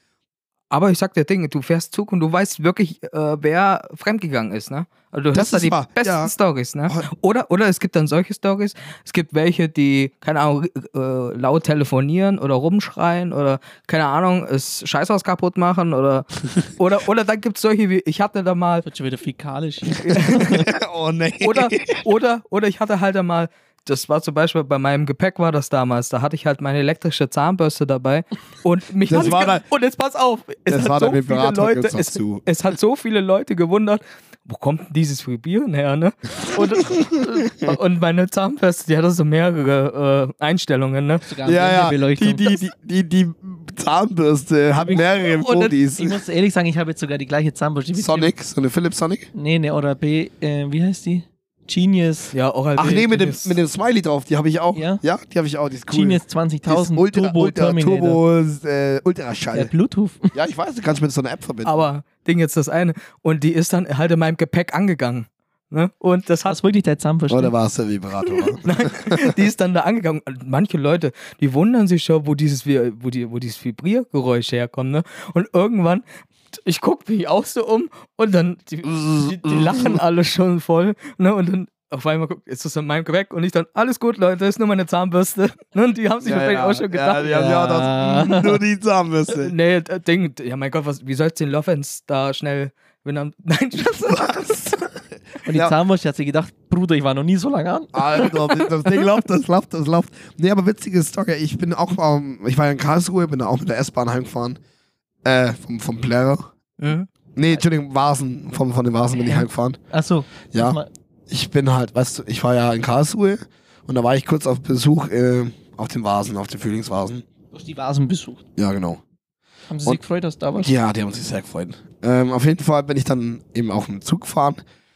Aber ich sag dir Ding, du fährst Zug und du weißt wirklich, äh, wer fremdgegangen ist, ne? Also du Das hörst da ist die wahr, besten ja. Stories, ne? Oh. Oder, oder es gibt dann solche Stories. Es gibt welche, die, keine Ahnung, äh, laut telefonieren oder rumschreien oder, keine Ahnung, es Scheißhaus kaputt machen oder, oder, oder dann gibt es solche wie, ich hatte da mal Wird schon wieder fäkalisch. oh nee. oder, oder, oder ich hatte halt einmal, das war zum Beispiel bei meinem Gepäck war das damals, da hatte ich halt meine elektrische Zahnbürste dabei und mich Das hat- war da- und jetzt pass auf, es das hat war so da mit viele Beratung Leute, jetzt noch es, zu. es hat so viele Leute gewundert, wo kommt denn dieses Vibrieren her, ne? Und, und meine Zahnbürste, die hatte so mehrere äh, Einstellungen, ne? Sogar am Ende ja, ja, die, Beleuchtung. die, die, die, die Zahnbürste hat mehrere und dann- Modis. Ich muss ehrlich sagen, ich habe jetzt sogar die gleiche Zahnbürste. wie- Sonic, so eine Philips Sonic. Nee, nee, oder B, äh, wie heißt die? Genius. Ja, auch halt Ach nee, mit dem, mit dem Smiley drauf, die habe ich auch. Ja? die habe ich auch, die ist cool. Genius Die ist 20.000 Ultra, Turbo Ultra, Terminator. Turbo, äh, Der Ultraschall. Bluetooth. Ja, ich weiß, du kannst mit so einer App verbinden. aber Ding jetzt das eine und die ist dann halt in meinem Gepäck angegangen, ne? Und das hat Das ist wirklich der Zahnbürste. Oder war es der Vibrator? Nein, die ist dann da angegangen. Und manche Leute, die wundern sich schon, wo dieses, Vi- wo die, wo dieses Vibriergeräusch herkommt. Ne? Und irgendwann, ich gucke mich auch so um und dann, die, die, die lachen alle schon voll. Ne? Und dann auf einmal guckt, ist das in meinem Gepäck und ich dann, alles gut, Leute, ist nur meine Zahnbürste. Ne? Und die haben sich wahrscheinlich auch schon Ja, gedacht. die haben ja auch das, nur die Zahnbürste. Nee, das Ding, ja mein Gott, was, wie soll's den Loffens da schnell, wenn am, nein, Was? Und die Ja. Zahnwurst hat sich gedacht, Bruder, ich war noch nie so lange an. Alter, das Ding läuft, das läuft, das läuft. Nee, aber witzige Story. Ich bin auch, ähm, ich war in Karlsruhe, bin da auch mit der S-Bahn heimgefahren. Äh, vom, vom Plärrer. Mhm. Nee, Entschuldigung, Vasen. Vom, von den Vasen bin ich heimgefahren. Achso. Ja. ich bin halt, weißt du, ich war ja in Karlsruhe und da war ich kurz auf Besuch äh, auf dem Vasen, auf dem Frühlingsvasen. Du hast die Vasen besucht. Ja, genau. Haben sie Und- sich gefreut, dass du da warst? Ja, die haben sich sehr gefreut. Ähm, auf jeden Fall bin ich dann eben auf dem Zug gefahren.